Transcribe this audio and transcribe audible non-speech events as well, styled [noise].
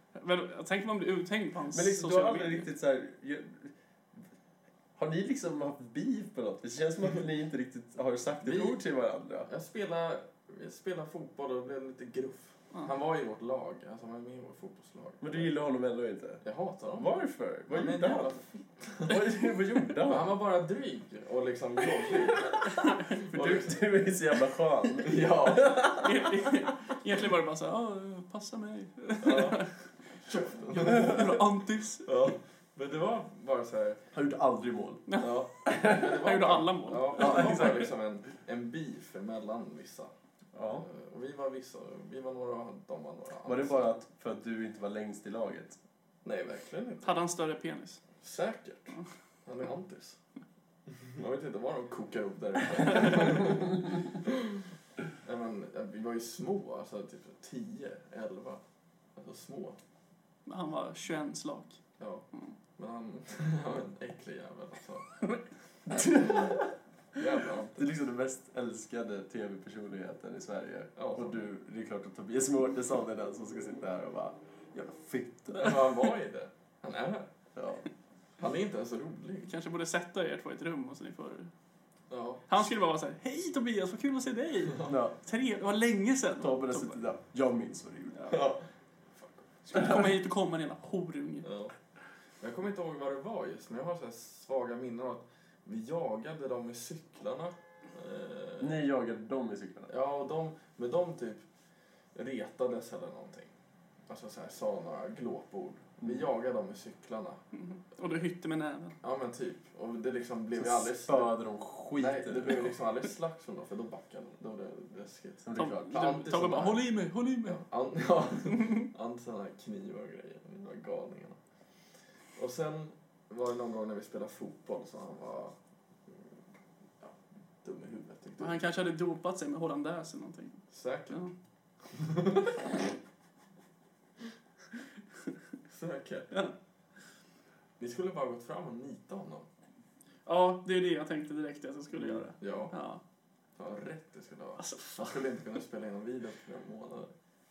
Men, jag tänker om man blir uthängd på hans Men liksom, du har sociala aldrig medier. riktigt så här... ju- Har ni liksom haft beef på något? Det känns som att ni inte riktigt har sagt ett Vi- ord till varandra. Jag spelade, jag spelade fotboll och blev lite gruff. Ja. [laughs] Han var i vårt lag, alltså han var med i vårt fotbollslag. Men du gillar honom ändå inte? Jag hatar honom. Varför? Vad Han är en gjorde jävla han? Vad, vad [laughs] gjorde Han han? var bara dryg och liksom [laughs] jobbig. För du, [laughs] du är så jävla skön. ja. E-, Egentligen var det bara så här, "Ah, passa mig. [laughs] ja. Jävla antis. ja. Men det var bara så här. Han gjorde aldrig mål. Ja. Men det var Han gjorde bara- alla mål. Ja, Ja, det var bara exakt. liksom en, en beef mellan vissa. Ja. Eh, Och vi var vissa, vi var några och de var några. Var det bara att, för att du inte var längst i laget? Nej, verkligen inte. Hade han större penis? Säkert. Han är antis. Man vet inte vad de kokar upp där Nej, men eh, Vi var ju små, alltså typ 10, 11. Alltså små. Han var 21 slak. Ja. Mm. Men han han [laughs] var en äcklig jävel alltså. Jävla Det är antis. liksom den mest älskade tv-personligheten i Sverige. Ja. Och du, det är klart att Tobias Mårtensson är den som ska sitta här och bara Jävla fitta. Men han var ju det. Han är. Ja. Han är inte ens Vi rolig. kanske borde sätta er två i ett rum och så ni får... Ja. Han skulle bara vara så här, hej Tobias, vad kul att se dig! Ja. Tre, det var länge sedan. Tobbe har suttit där. Jag minns vad du gjorde. Ja. Ska du komma hit och komma, din jävla horunge? Ja. Jag kommer inte ihåg vad det var just, men jag har så här svaga minnen av att vi jagade dem med cyklarna. Eh, Ni jagade dem i cyklarna? Ja, och de, men de typ retades eller någonting. Alltså så här, sa några glåpord. Vi jagade dem med cyklarna. Mhm. Och du hytte med näven. Ja men typ. Och det liksom blev ju Så aldrig... spöade de skiten Nej, det ur blev dem. liksom aldrig slagsmål då, för då backade de. Då blev det läskigt. Men det är klart. Tom- Antis du- Tobbe som bara, är- håll i mig, håll i mig! Ja, an, [laughs] ja, Anton hade knivar och grejer. De var galningarna. Och sen var det någon gång när vi spelade fotboll så han var mm, ja, dum i huvudet tyckte Men jag. Han kanske hade dopat sig med hollandaise eller någonting. Säkert. Ja. Säkert. Ja. Ni skulle bara gått fram och nita honom. ja, det är det jag tänkte direkt att jag skulle göra. Ja, Ja. fan vad rätt det skulle vara. Alltså, Han skulle inte kunna spela in en video på flera månader.